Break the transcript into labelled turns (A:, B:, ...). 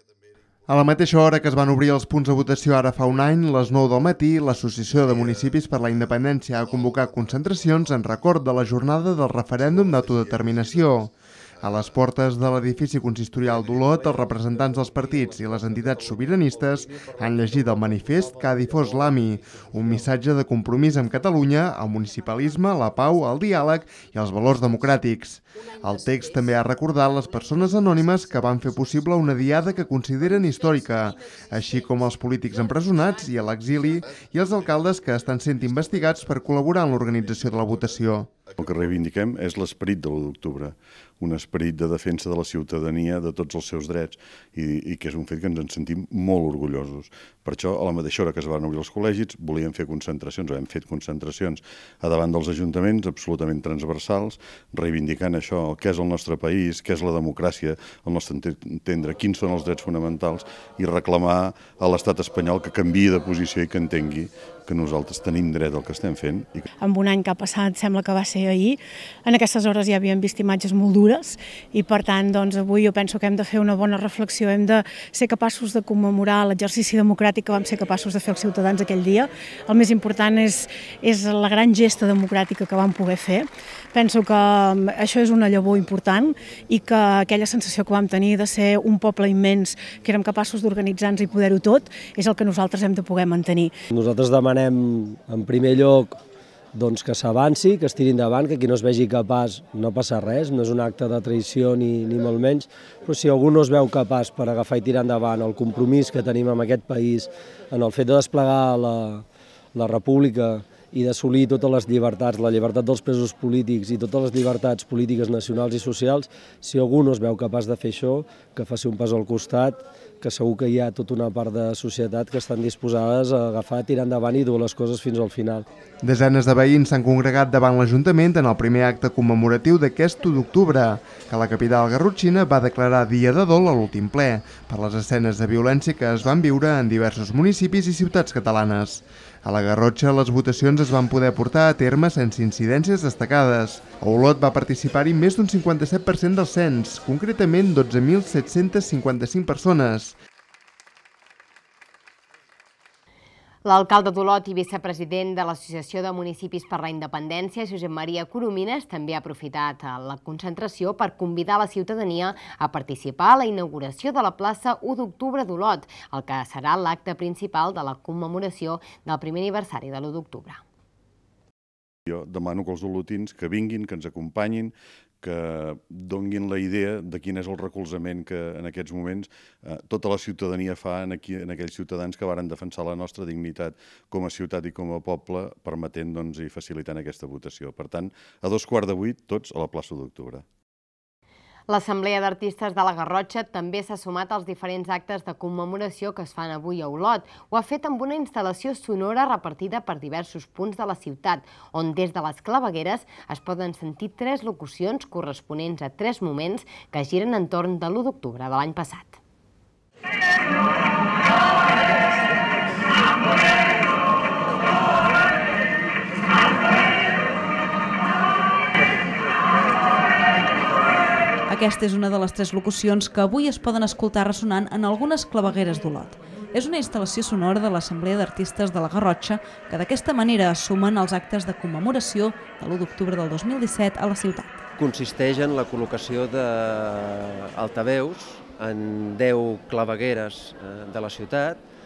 A: A la mateixa hora que es van obrir els punts de votació ara fa un any, les 9 del matí, l'Associació de Municipis per la Independència ha convocat concentracions en record de la jornada del referèndum d'autodeterminació. A les portes de l'edifici consistorial d'Olot, els representants dels partits i les entitats sobiranistes han llegit el manifest que ha difós l'AMI, un missatge de compromís amb Catalunya, el municipalisme, la pau, el diàleg i els valors democràtics. El text també ha recordat les persones anònimes que van fer possible una diada que consideren històrica, així com els polítics empresonats i a l'exili i els alcaldes que estan sent investigats per col·laborar en l'organització de la votació.
B: El que reivindiquem és l'esperit de l'1 d'octubre, un esperit de defensa de la ciutadania, de tots els seus drets, i, i que és un fet que ens en sentim molt orgullosos. Per això, a la mateixa hora que es van obrir els col·legis, volíem fer concentracions, hem fet concentracions a davant dels ajuntaments, absolutament transversals, reivindicant això, el que és el nostre país, què és la democràcia, el nostre entendre, quins són els drets fonamentals, i reclamar a l'estat espanyol que canvi de posició i que entengui que nosaltres tenim dret al que estem fent. I...
C: Amb un any que ha passat, sembla que va ser ahir, en aquestes hores ja havíem vist imatges molt dures i per tant doncs, avui jo penso que hem de fer una bona reflexió, hem de ser capaços de commemorar l'exercici democràtic que vam ser capaços de fer els ciutadans aquell dia. El més important és, és la gran gesta democràtica que vam poder fer. Penso que um, això és una llavor important i que aquella sensació que vam tenir de ser un poble immens que érem capaços d'organitzar-nos i poder-ho tot és el que nosaltres hem de poder mantenir.
D: Nosaltres demanem demanem, en primer lloc, doncs que s'avanci, que es tiri endavant, que qui no es vegi capaç no passa res, no és un acte de traïció ni, ni molt menys, però si algú no es veu capaç per agafar i tirar endavant el compromís que tenim amb aquest país en el fet de desplegar la, la república i d'assolir totes les llibertats, la llibertat dels presos polítics i totes les llibertats polítiques nacionals i socials, si algú no es veu capaç de fer això, que faci un pas al costat, que segur que hi ha tota una part de societat que estan disposades a agafar, tirar endavant i dur les coses fins al final.
A: Desenes de veïns s'han congregat davant l'Ajuntament en el primer acte commemoratiu d'aquest 1 d'octubre, que la capital garrotxina va declarar dia de dol a l'últim ple, per les escenes de violència que es van viure en diversos municipis i ciutats catalanes. A la Garrotxa les votacions es van poder portar a terme sense incidències destacades. A Olot va participar-hi més d'un 57% del cens, concretament 12.755 persones.
E: L'alcalde d'Olot i vicepresident de l'Associació de Municipis per la Independència, Josep Maria Coromines, també ha aprofitat la concentració per convidar la ciutadania a participar a la inauguració de la plaça 1 d'octubre d'Olot, el que serà l'acte principal de la commemoració del primer aniversari de l'1 d'octubre.
B: Jo demano que els olotins que vinguin, que ens acompanyin, que donguin la idea de quin és el recolzament que en aquests moments eh, tota la ciutadania fa en, aquí, en aquells ciutadans que varen defensar la nostra dignitat com a ciutat i com a poble, permetent doncs, i facilitant aquesta votació. Per tant, a dos quarts de vuit, tots a la plaça d'octubre.
E: L'Assemblea d'Artistes de la Garrotxa també s'ha sumat als diferents actes de commemoració que es fan avui a Olot. Ho ha fet amb una instal·lació sonora repartida per diversos punts de la ciutat, on des de les clavegueres es poden sentir tres locucions corresponents a tres moments que giren entorn de l'1 d'octubre de l'any passat.
F: Aquesta és una de les tres locucions que avui es poden escoltar ressonant en algunes clavegueres d'Olot. És una instal·lació sonora de l'Assemblea d'Artistes de la Garrotxa que d'aquesta manera assumen els actes de commemoració de l'1 d'octubre del 2017 a la ciutat.
G: Consisteix en la col·locació d'altaveus en 10 clavegueres eh, de la ciutat